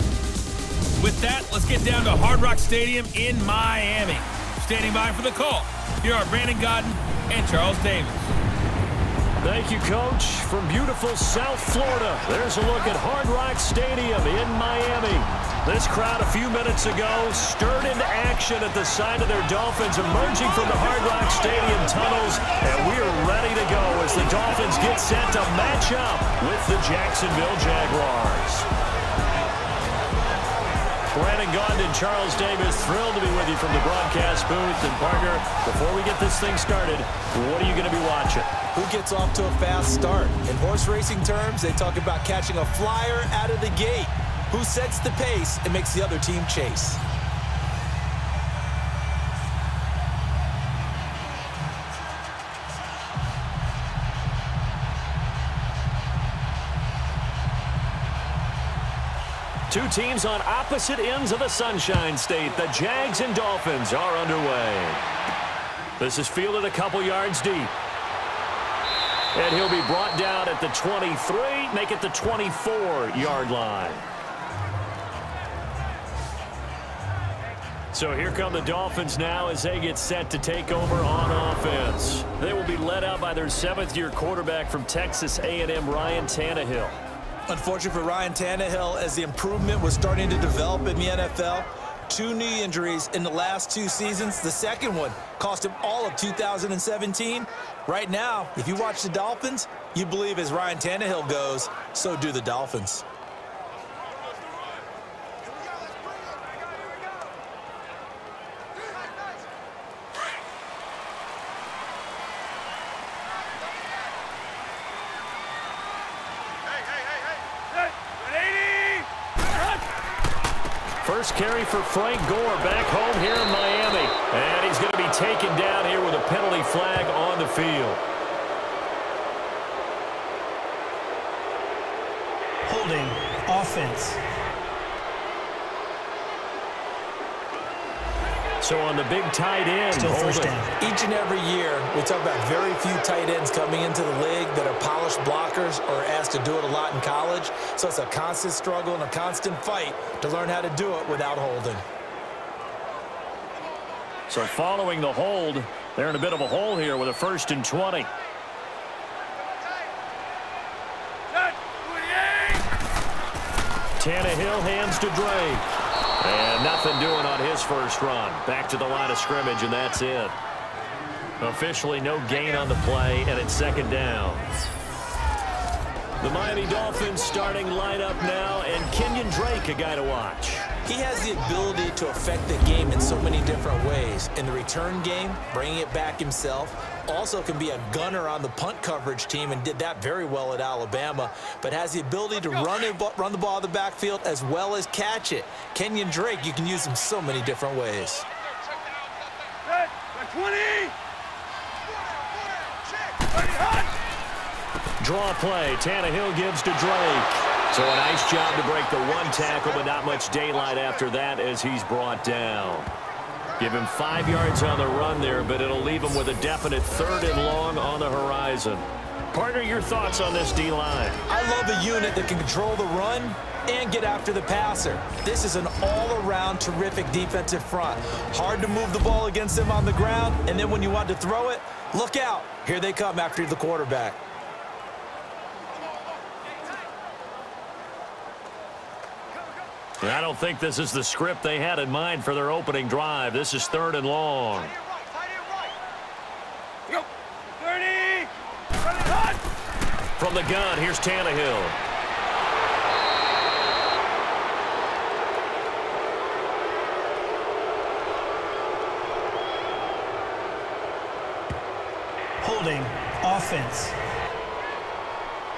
With that, let's get down to Hard Rock Stadium in Miami. Standing by for the call, here are Brandon Gaudin and Charles Davis. Thank you, Coach. From beautiful South Florida, there's a look at Hard Rock Stadium in Miami. This crowd a few minutes ago stirred into action at the sight of their Dolphins emerging from the Hard Rock Stadium tunnels, and we are ready to go as the Dolphins get set to match up with the Jacksonville Jaguars. Brandon and Charles Davis, thrilled to be with you from the broadcast booth. And partner, before we get this thing started, what are you going to be watching? Who gets off to a fast start? In horse racing terms, they talk about catching a flyer out of the gate. Who sets the pace and makes the other team chase? Two teams on opposite ends of the Sunshine State. The Jags and Dolphins are underway. This is fielded a couple yards deep. And he'll be brought down at the 23, make it the 24-yard line. So here come the Dolphins now as they get set to take over on offense. They will be led out by their seventh-year quarterback from Texas A&M, Ryan Tannehill. Unfortunate for Ryan Tannehill as the improvement was starting to develop in the NFL. Two knee injuries in the last two seasons. The second one cost him all of 2017. Right now, if you watch the Dolphins, you believe as Ryan Tannehill goes, so do the Dolphins. First carry for Frank Gore back home here in Miami. And he's going to be taken down here with a penalty flag on the field. Holding offense. So on the big tight end, Still first down. Each and every year, we talk about very few tight ends coming into the league that are polished blockers or asked to do it a lot in college. So it's a constant struggle and a constant fight to learn how to do it without holding. So following the hold, they're in a bit of a hole here with a first and 20. Tannehill hands to Drake. And nothing doing on his first run. Back to the line of scrimmage, and that's it. Officially no gain on the play, and it's second down. The Miami Dolphins starting lineup now, and Kenyon Drake, a guy to watch. He has the ability to affect the game in so many different ways. In the return game, bringing it back himself. Also can be a gunner on the punt coverage team and did that very well at Alabama. But has the ability to run, it, run the ball in the backfield as well as catch it. Kenyon Drake, you can use him so many different ways. 20! Draw play. Tannehill gives to Drake. So a nice job to break the one tackle, but not much daylight after that as he's brought down. Give him five yards on the run there, but it'll leave him with a definite third and long on the horizon. Partner, your thoughts on this D-line? I love a unit that can control the run and get after the passer. This is an all-around terrific defensive front. Hard to move the ball against them on the ground, and then when you want to throw it, look out. Here they come after the quarterback. I don't think this is the script they had in mind for their opening drive. This is third and long. From the gun, here's Tannehill. Holding offense.